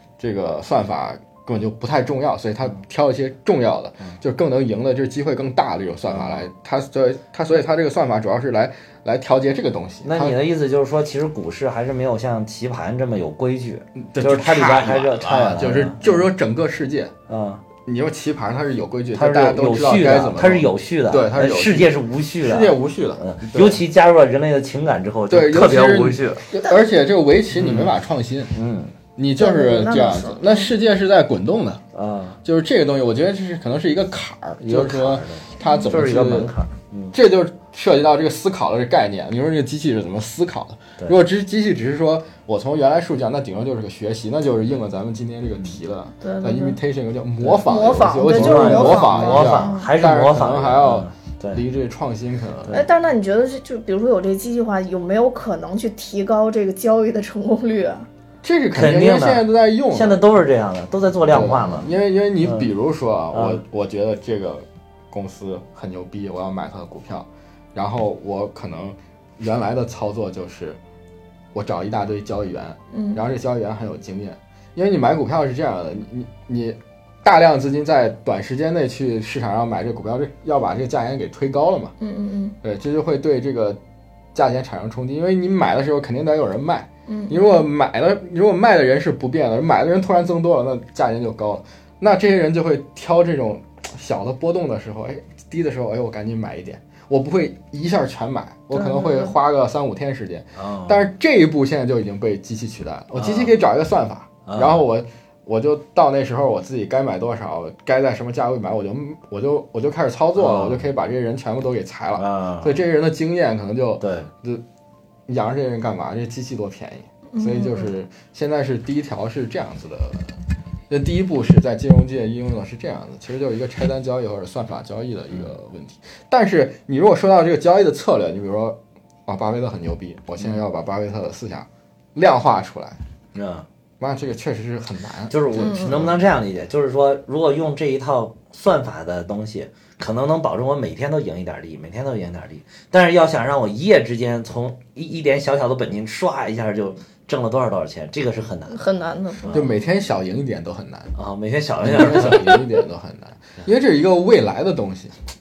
这个算法根本就不太重要，所以它挑一些重要的，嗯就是更能赢的，就是机会更大的这种算法来。它所以它所以它这个算法主要是来来调节这个东西。那你它的意思就是说，其实股市还是没有像棋盘这么有规矩，这就是它里边差还是远差远了，了就是就是说整个世界，嗯，你说棋盘它是有规矩，它就大家是有都有知道序该怎的么，弄，它是有序的，呃对它是有序世界是无序世界的，无序的嗯，，对尤其加入了人类的情感之后，就对尤特别其是无序，而且这个围棋你没法创新，嗯，你就是这样子对对对那倒是。那世界是在滚动的，啊，就是这个东西，我觉得这是可能是一个坎儿，一就个是坎儿说它怎就么是一去个门槛儿，嗯，这就涉及到这个思考的这个概念。你说这个机器是怎么思考的对？如果只机器只是说我从原来数据啊讲，那顶多就是个学习，那就是应了咱们今天这个题了。对那对啊对 imitation 有个叫模仿的模游戏，仿我对觉就得是模模仿仿模一下仿，还是但是模可仿，嗯能还要对，离这创新可能。哎，但是那你觉得就就比如说有这机器化，有没有可能去提高这个交易的成功率啊？这是肯肯定，定因的为现在都在用，现在都是这样的，都在做量化嘛，对因为因为你比如说啊，嗯我我觉得这个公司很牛逼，我要买它的股票，然后我可能原来的操作就是我找一大堆交易员，嗯然后这交易员很有经验，因为你买股票是这样的，你你你大量资金在短时间内去市场上买这股票，这要把这个价钱给推高了嘛，嗯嗯对，这就会对这个价钱产生冲击，因为你买的时候肯定得有人卖。嗯你如果买了，你如果卖的人是不变的，买的人突然增多了，那价钱就高了。那这些人就会挑这种小的波动的时候，哎，低的时候，哎，我赶紧买一点。我不会一下全买，我可能对会对对花个三五天时间。哦但是这一步现在就已经被机器取代了。我机器可以找一个算法，啊然后我我就到那时候我自己该买多少，该在什么价位买，我就我就我就开始操作了，啊我就可以把这些人全部都给裁了。啊所，以这些人的经验可能就对，养着这些人干嘛？这机器多便宜，嗯所以就是现在是第一条是这样子的，那第一步是在金融界应用的是这样子，其实就是一个拆单交易或者算法交易的一个问题。但是你如果说到这个交易的策略，你比如说啊，巴菲特很牛逼，我现在要把巴菲特的思想量化出来，嗯。妈，这个确实是很难。就是我嗯是能不能这样理解？就是说，如果用这一套算法的东西，可能能保证我每天都赢一点利，每天都赢一点利。但是要想让我一夜之间从一一点小小的本金唰一下就挣了多少多少钱，这个是很难嗯，很难 的。就每天小赢一点都很难，啊。每天小一每点。天小赢一点都很难，因为这是一个未来的东西。